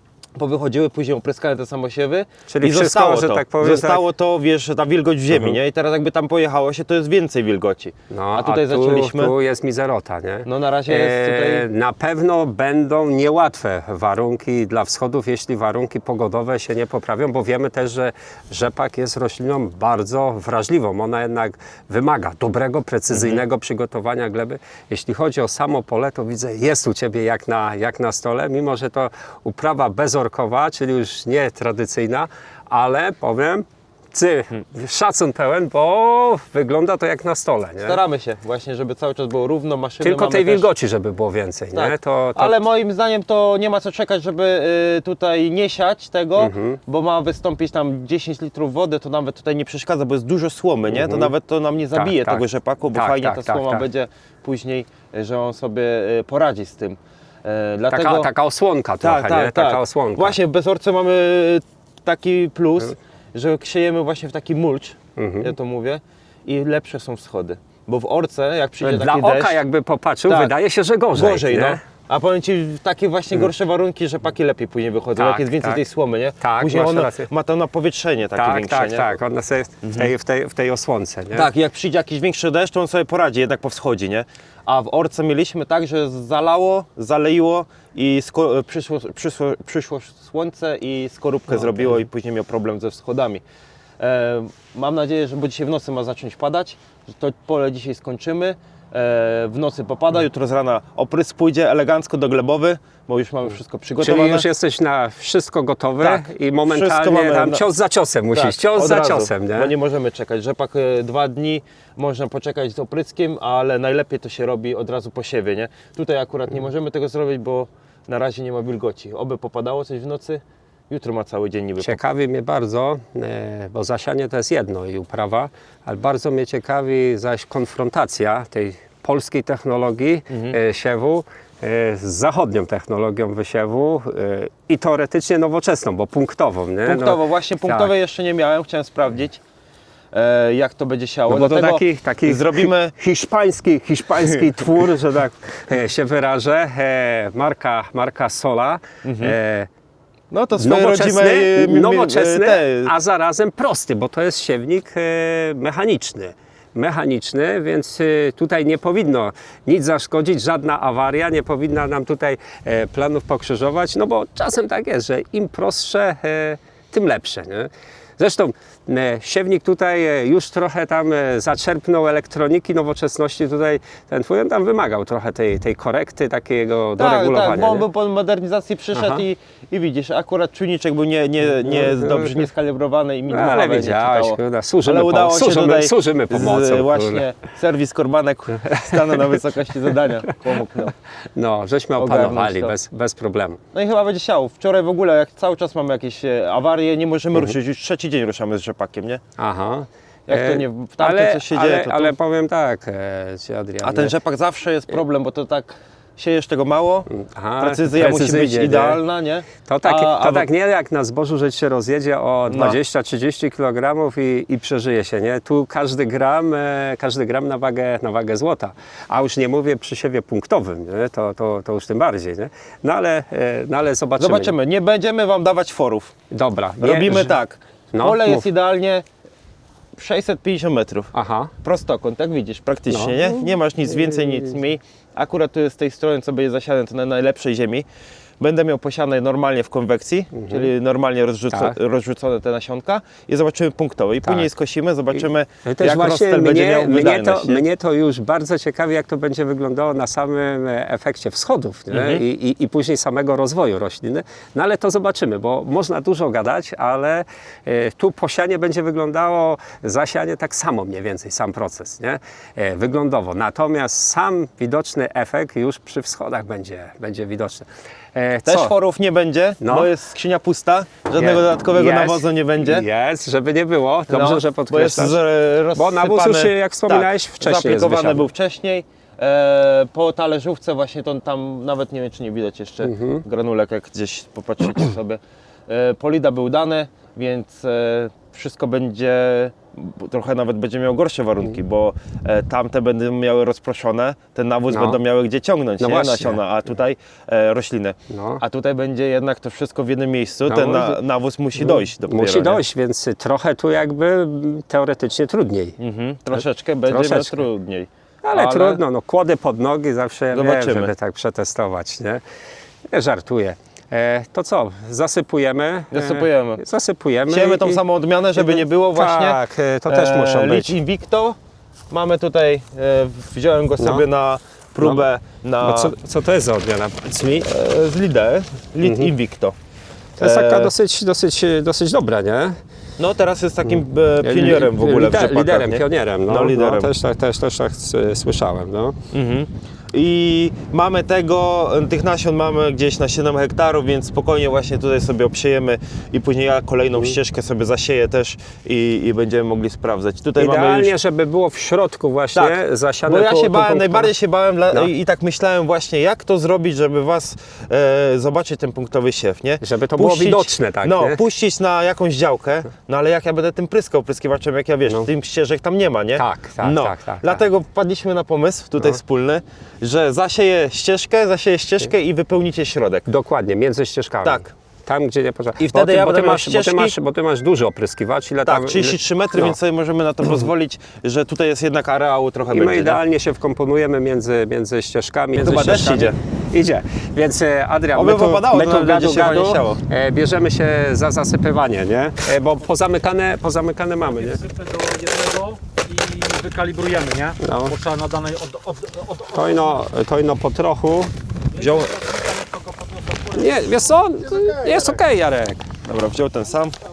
powychodziły, później opryskane te samosiewy. Czyli i wszystko, zostało że to. tak powiem, Mhm. Zostało to, wiesz, ta wilgoć w ziemi, nie? I teraz jakby tam pojechało się, to jest więcej wilgoci. No, a tutaj tu, zaczęliśmy. Tu jest mizerota, nie? No na razie jest tutaj. Na pewno będą niełatwe warunki dla wschodów, jeśli warunki pogodowe się nie poprawią, bo wiemy też, że rzepak jest rośliną bardzo wrażliwą. Ona jednak wymaga dobrego, precyzyjnego Mhm. przygotowania gleby. Jeśli chodzi o samo pole, to widzę, jest u Ciebie jak na, jak na stole, mimo że to uprawa czyli już nie tradycyjna, ale powiem, Ty, szacun pełen, bo wygląda to jak na stole. Nie? Staramy się właśnie, żeby cały czas było równo, maszyny Tylko mamy tej też. wilgoci, żeby było więcej, nie? Tak. To, to, Ale moim zdaniem to nie ma co czekać, żeby y, tutaj nie siać tego, Mhm. bo ma wystąpić tam 10 litrów wody, to nawet tutaj nie przeszkadza, bo jest dużo słomy, nie? To nawet to nam nie zabije tak. tego rzepaku, bo Tak, fajnie tak, ta tak, słoma tak. będzie później, y, że on sobie y, poradzi z tym. E, dlatego... taka, taka osłonka trochę, tak, nie? tak, Taka tak. osłonka. Właśnie w bezorce mamy taki plus, że ksiejemy właśnie w taki mulcz, Mhm. ja to mówię, i lepsze są wschody. Bo w orce, jak przyjdzie Dla taki oka deszcz, jakby popatrzył, Tak. wydaje się, że gorzej. Gorzej, nie? no. A powiem Ci, takie właśnie gorsze warunki, że paki lepiej później wychodzą, Tak, jak jest więcej tak. tej słomy, nie? Tak, później masz rację. ma to napowietrzenie takie Tak, większe, tak, nie? tak. Ona sobie w tej, w, tej, w tej osłonce, nie? Tak, jak przyjdzie jakiś większy deszcz, to on sobie poradzi jednak po wschodzie, nie? A w orce mieliśmy tak, że zalało, zaleiło i sko- przyszło, przyszło, przyszło słońce i skorupkę No, zrobiło i później miał problem ze wschodami. E, mam nadzieję, że bo dzisiaj w nocy ma zacząć padać, że to pole dzisiaj skończymy. E, w nocy popada, jutro z rana oprysk pójdzie elegancko do glebowy, bo już mamy wszystko przygotowane. Czyli już jesteś na wszystko gotowe Tak, i wszystko momentalnie mamy tam na- cios za ciosem musisz, Tak, cios od za razu, ciosem, nie? Bo nie możemy czekać. Rzepak e, dwa dni można poczekać z opryskiem, ale najlepiej to się robi od razu po siewie, nie? Tutaj akurat nie możemy tego zrobić, bo na razie nie ma wilgoci. Oby popadało coś w nocy, jutro ma cały dzień niby. Ciekawi mnie bardzo, e, bo zasianie to jest jedno i uprawa, ale bardzo mnie ciekawi zaś konfrontacja tej polskiej technologii Mhm. e, siewu e, z zachodnią technologią wysiewu i teoretycznie nowoczesną, bo punktową. Nie? Punktowo, No, właśnie tak. punktowej jeszcze nie miałem, chciałem sprawdzić. E, jak to będzie siało. No bo to taki, taki zrobimy hi- hiszpański, hiszpański twór, że tak e, się wyrażę, e, marka, marka Sola. Mhm. E, no to swoje nowoczesny, rodzime mi- nowoczesny te, a zarazem prosty, bo to jest siewnik e, mechaniczny. Mechaniczny, więc e, tutaj nie powinno nic zaszkodzić, żadna awaria, nie powinna nam tutaj e, planów pokrzyżować, no bo czasem tak jest, że im prostsze, e, tym lepsze. Nie? Zresztą e, siewnik tutaj e, już trochę tam e, zaczerpnął elektroniki, nowoczesności tutaj, ten twój on tam wymagał trochę tej, tej korekty, takiego tak, doregulowania. tak, bo on nie? był po modernizacji przyszedł i, i widzisz, akurat czujniczek był nie, nie, nie No, dobrze nieskalibrowany i mi Ale głowę nie wiedziałeś, kurde, służymy Ale po- udało się służymy- tutaj służymy pomocą, z, kurde. właśnie serwis Korbanek stanął na wysokości zadania, pomógł nam. No, żeśmy opanowali bez, bez problemu. No i chyba będzie siał. Wczoraj w ogóle, jak cały czas mamy jakieś awarie, nie możemy Mhm. ruszyć, już trzeci dzień ruszamy z rzepakiem, nie? Aha. Jak to E, nie- w tamtym, ale, co się ale, dzieje, to ale powiem tak, e, Ci Adrian. A ten rzepak zawsze jest problem, bo to tak siejesz tego mało, Aha, precyzja musi być nie? idealna, nie? To tak, A- to a- tak nie jak na zbożu, że się rozjedzie o No. 20-30 kg i, i przeżyje się, nie? Tu każdy gram, e, każdy gram na wagę, na wagę złota. A już nie mówię przy siewie punktowym, nie? To, to, to już tym bardziej, nie? No ale, e, no ale zobaczymy. Zobaczymy, nie będziemy Wam dawać forów. Dobra. nie, Robimy że- tak. No, Pole mów. jest idealnie 650 metrów. Aha. Prostokąt, jak widzisz, praktycznie, No. nie? Nie masz nic więcej, nic mniej. Akurat tu jest z tej strony, co będzie zasiane, to na najlepszej ziemi. Będę miał posiane normalnie w konwekcji, czyli normalnie rozrzuco, Tak. rozrzucone te nasionka i zobaczymy punktowo. I później skosimy, zobaczymy No i też jak właśnie rozstel będzie mnie, miał mnie, to, mnie to już bardzo ciekawi, jak to będzie wyglądało na samym e, efekcie wschodów? Mhm. I, i, i później samego rozwoju rośliny. No ale to zobaczymy, bo można dużo gadać, ale e, tu posianie będzie wyglądało, zasianie tak samo mniej więcej, sam proces, nie? E, wyglądowo. Natomiast sam widoczny efekt już przy wschodach będzie, będzie widoczny. E, Też co? forów nie będzie, No. bo jest skrzynia pusta, żadnego Je- dodatkowego jest, nawozu nie będzie. Jest, żeby nie było. Dobrze, No, że Bo jest z- Bo nawóz rozsypany- już, jak wspominałeś, tak, wcześniej jest Zaaplikowany wysiany. był wcześniej. E, po talerzówce właśnie to tam nawet nie wiem czy nie widać jeszcze Mhm. granulek, jak gdzieś popatrzycie sobie. E, polida był dane, więc e, wszystko będzie trochę nawet będzie miał gorsze warunki, bo e, tamte będą miały rozproszone, ten nawóz No. będą miały gdzie ciągnąć, No nie? właśnie. nasiona, a tutaj e, rośliny. No. A tutaj będzie jednak to wszystko w jednym miejscu, No, ten na, że- nawóz musi dojść dopiero. Musi nie? dojść, więc trochę tu jakby mm, teoretycznie trudniej. Mhm, troszeczkę będzie miał Troszeczkę. trudniej. Ale, trudno, no kłody pod nogi zawsze ja Zobaczymy. wiem, żeby tak przetestować, nie? Nie żartuję. E, to co, zasypujemy? E, Zasypujemy. zasypujemy. Siejemy tą samą odmianę, żeby nie było właśnie. Tak, e, to też muszą Licz być. Invicto. Mamy tutaj, wziąłem go sobie na próbę na, No co, co to jest za odmiana? Mi. e, z Lidl, Lid Invicto. To jest taka dosyć, dosyć, dosyć dobra, nie? No teraz jest takim e, pionierem w ogóle w Lider, rzepakach, Liderem, nie? pionierem. No, No, liderem. No, też, tak- też, też tak słyszałem, no. Mhm. I mamy tego, tych nasion mamy gdzieś na 7 hektarów, więc spokojnie właśnie tutaj sobie obsiejemy i później ja kolejną Mhm. ścieżkę sobie zasieję też i, i będziemy mogli sprawdzać. Tutaj mamy Idealnie, już... żeby było w środku właśnie Tak, zasiane Bo ja się bałem, najbardziej się bałem dla, No. i, i tak myślałem właśnie, jak to zrobić, żeby was e, zobaczyć ten punktowy siew, nie? Żeby to było widoczne, tak, No, nie? puścić na jakąś działkę, no ale jak ja będę tym pryskał pryskiwaczem, jak ja wiesz, No. tym ścieżek tam nie ma, nie? Tak, tak, no. tak, tak, Dlatego wpadliśmy na pomysł tutaj No. wspólny, że zasieję ścieżkę, zasieję ścieżkę i wypełnicie środek. Dokładnie, między ścieżkami. Tak. Tam, gdzie nie potrzeba. I wtedy bo ty, ja bo ty masz, bo ty ścieżki- masz, bo ty masz duży opryskiwacz, ile Tak, tam... 33 metry, no. więc sobie możemy na to pozwolić, że tutaj jest jednak areału trochę I my będzie. nie? idealnie się wkomponujemy między, między ścieżkami. Między Chyba ścieżkami. idzie. Idzie. Więc e, Adrian, Oby my tu, popadało, my to tu gadu, gadu e, bierzemy się za zasypywanie, nie? E, bo pozamykane, pozamykane mamy, nie? I wykalibrujemy, nie? No. Bo trzeba na danej od, od, od, od, To ino, to ino po trochu. Wziął, Nie, wiesz co? Jest okej, Jarek. Dobra, wziął ten sam,